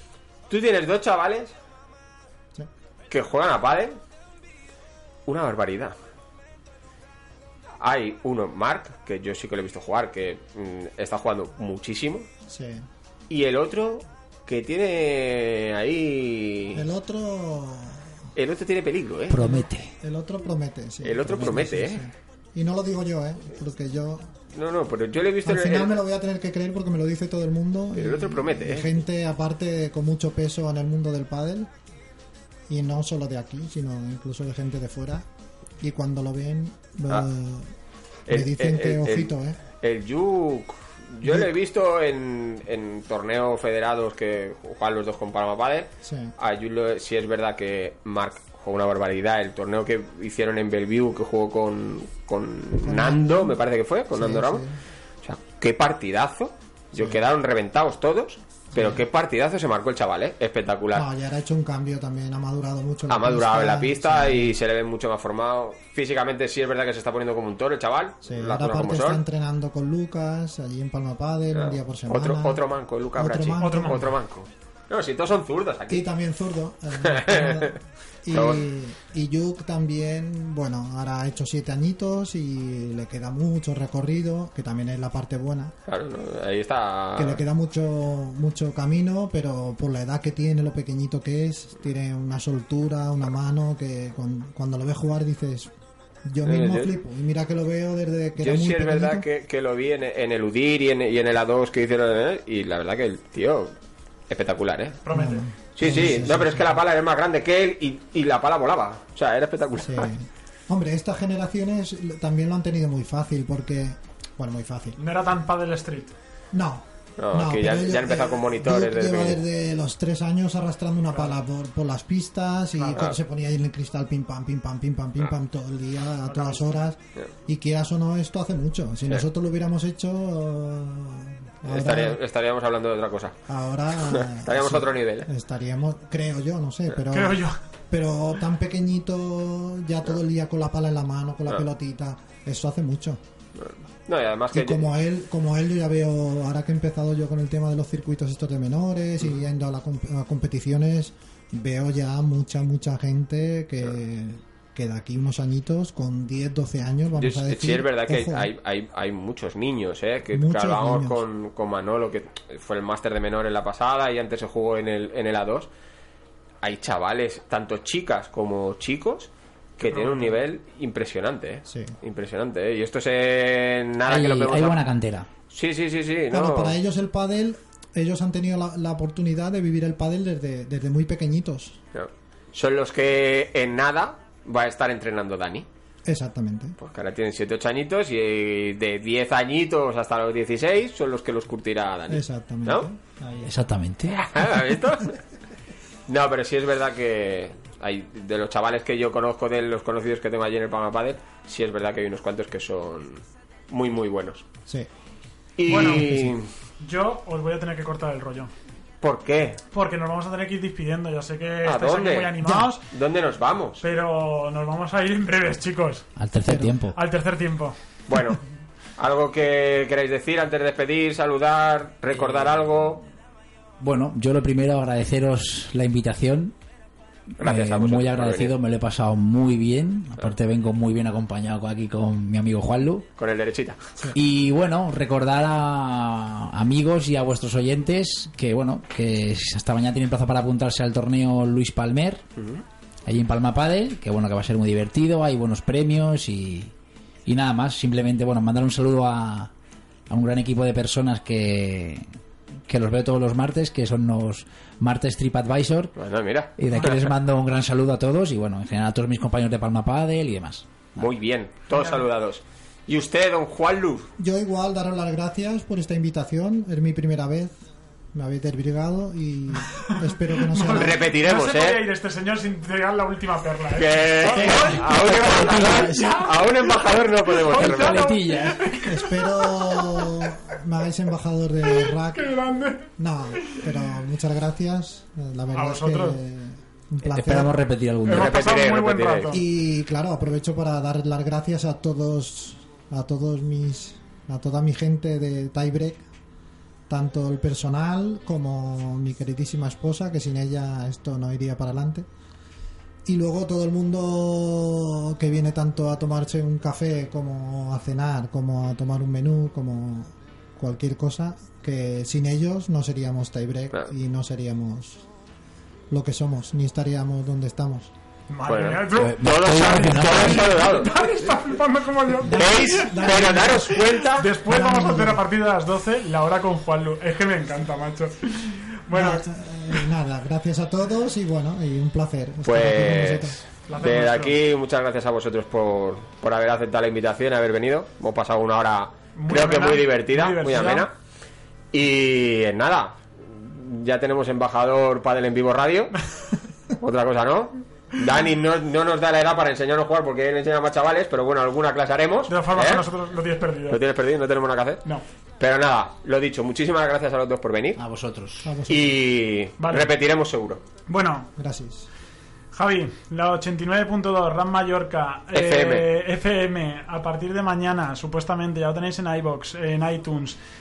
Tú tienes dos chavales que juegan a pádel, una barbaridad. Hay uno, Mark, que yo sí que lo he visto jugar, que mm, está jugando muchísimo, Sí. y el otro que tiene ahí, El otro. el otro tiene peligro, ¿eh? Promete. El otro promete, sí. El otro promete, ¿eh? Y no lo digo yo, ¿eh? Porque yo. No, no, pero yo le he visto Al en final el- me lo voy a tener que creer porque me lo dice todo el mundo. Pero el y- otro promete, y ¿eh? Gente aparte con mucho peso en el mundo del pádel. Y no solo de aquí, sino incluso de gente de fuera. Y cuando lo ven, eh, Ah. me el- dicen el- que el- ojito, ¿eh? El Yuk. Yo lo he visto en, en torneos federados que juegan los dos con Palma Padel. Sí. A Yuk lo- sí es verdad que Mark jugó una barbaridad. El torneo que hicieron en Bellevue, que jugó con, con Nando, me parece que fue, con Sí, Nando Ramos. sí. O sea, qué partidazo. Yo quedaron reventados todos. Pero qué partidazo se marcó el chaval, ¿eh? Espectacular. No, ya ha hecho un cambio también, ha madurado mucho. Ha madurado en la pista y se le ve mucho más formado. Físicamente sí es verdad que se está poniendo como un toro el chaval. las Ahora cosas como aparte está son. entrenando con Lucas, allí en Palma Padel, un día por semana. Otro, otro manco, Luca Otro Bracci. manco. Otro, manco. No, si todos son zurdos aquí. Y también zurdo. eh, Y, Pero y Yuk también, bueno, ahora ha hecho siete añitos y le queda mucho recorrido, que también es la parte buena, Claro, no, ahí está. que le queda mucho mucho camino, pero por la edad que tiene, lo pequeñito que es, tiene una soltura, una mano, que cuando, cuando lo ves jugar dices, yo Sí, mismo yo- flipo. Y mira que lo veo desde que Yo era muy sí es verdad pequeñito. que, que lo vi en, en el UDIR y en, y en el A2 que hicieron. ¿eh? Y la verdad que el tío. Espectacular, ¿eh? Promete. Sí, sí. No, pero es que la pala era más grande que él y, y la pala volaba. O sea, era espectacular. Hombre, estas generaciones lo- también lo han tenido muy fácil, porque, bueno, muy fácil. No era tan Paddle Street. No, No, No, que ya, pero ya yo- ha empezado con monitores. Duke desde lleva pequeño. desde los tres años arrastrando una pala por, por las pistas y Claro. cuando se ponía ahí en el cristal pim pam, pim pam, pim pam, pim pam, todo el día, a todas horas. Ya. Y quieras o no, esto hace mucho. Si Sí. nosotros lo hubiéramos hecho, eh, ahora, Estaría- estaríamos hablando de otra cosa. ahora, estaríamos sí, a otro nivel. ¿eh? estaríamos, creo yo, no sé, pero, Creo yo. pero tan pequeñito, ya todo el día con la pala en la mano, con la Ya. pelotita, eso hace mucho. No, y además Y que. como él, como él yo ya veo, ahora que he empezado yo con el tema de los circuitos estos de menores y yendo a, la com- a competiciones, veo ya mucha, mucha gente que, que de aquí unos añitos, con 10, 12 años, vamos Yo- a decir... sí, es verdad que ojo, hay, hay, hay muchos niños, ¿eh? Que Muchos hablábamos niños. con, con Manolo, que fue el máster de menor en la pasada y antes se jugó en el, en el A2. Hay chavales, tanto chicas como chicos, que tienen un nivel impresionante, ¿eh? Impresionante, ¿eh? Y esto es en nada Hay, que lo vemos. hay a- buena cantera. Sí, sí, sí, sí. Claro, no. para ellos el pádel, ellos han tenido la, la oportunidad de vivir el pádel desde, desde muy pequeñitos. No. Son los que en nada va a estar entrenando Dani. Exactamente. Pues que ahora tienen 7-8 añitos y eh, de 10 añitos hasta los 16 son los que los curtirá Dani. Exactamente. ¿No? Exactamente. ¿Has visto? No, pero sí es verdad que hay de los chavales que yo conozco, de los conocidos que tengo allí en el Palma Padel, sí es verdad que hay unos cuantos que son muy, muy buenos. Sí. Y... Bueno, Yo os voy a tener que cortar el rollo. ¿Por qué? Porque nos vamos a tener que ir despidiendo. Ya sé que ¿A estáis dónde? aquí muy animados, ¿Dónde nos vamos? pero nos vamos a ir en breves, chicos. Al tercer tiempo. Al tercer tiempo. Bueno, algo que queráis decir antes de despedir, saludar, Eh. recordar algo. Bueno, yo lo primero agradeceros la invitación. Gracias Eh, a vosotros muy por agradecido, venir. me lo he pasado muy bien. Aparte vengo muy bien acompañado aquí con mi amigo Juanlu. Con el derechita. Y bueno, recordar a amigos y a vuestros oyentes que bueno, que hasta mañana tienen plaza para apuntarse al torneo Luis Palmer, allí en Palma Padel, que bueno, que va a ser muy divertido, hay buenos premios y, y nada más. Simplemente, bueno, mandar un saludo a, a un gran equipo de personas que, que los veo todos los martes, que son los martes TripAdvisor. Bueno, mira. Y de aquí les mando un gran saludo a todos y bueno, en general a todos mis compañeros de Palma Padel y demás. Muy bien, todos saludados. ¿Y usted, don Juan Luz? Yo igual daros las gracias por esta invitación. Es mi primera vez. Me habéis desbrigado y espero que no sea... la- Repetiremos, no se ¿eh? podía ir este señor sin tirar la última perla. ¿eh? Que a un embajador, a un embajador no podemos Con hacer nada. paletilla. Espero me hagáis embajador de rack. No, pero muchas gracias. La verdad A vosotros. es que un placer. Esperamos repetir algún día. Hemos pasado muy buen rato. Y claro, aprovecho para dar las gracias a todos, a todos mis, a toda mi gente de Tiebreak, tanto el personal como mi queridísima esposa, que sin ella esto no iría para adelante. Y luego todo el mundo que viene tanto a tomarse un café como a cenar, como a tomar un menú, como cualquier cosa, que sin ellos no seríamos Tiebreak y no seríamos lo que somos, ni estaríamos donde estamos. Bueno, mía, tú. todos, todos saludados. Dani está flipando como yo. ¿Veis? Pero daros cuenta. Después vamos a hacer a partir de las 12 la hora con Juanlu. Es que me encanta, macho. Bueno, Nada, eh, nada, gracias a todos y bueno, y un placer. estar aquí con vosotros. Pues desde nuestro. aquí muchas gracias a vosotros por, por haber aceptado la invitación, haber venido. Hemos pasado una hora Muy creo que amena, muy divertida, muy muy, divertida. amena. Y eh, nada, ya tenemos embajador Padel en Vivo Radio. Otra cosa, ¿no? Dani no, no nos da la edad para enseñarnos a jugar porque él enseña más chavales, pero bueno, alguna clase haremos. de la forma ¿eh? que nosotros lo tienes perdido. Lo tienes perdido, no tenemos nada que hacer. No. Pero nada, lo dicho, muchísimas gracias a los dos por venir. A vosotros. Y Vale. repetiremos seguro. Bueno, Gracias. Javi, la 89.2, RAM Mallorca, eh, FM, a partir de mañana, supuestamente, ya lo tenéis en iBox, en iTunes,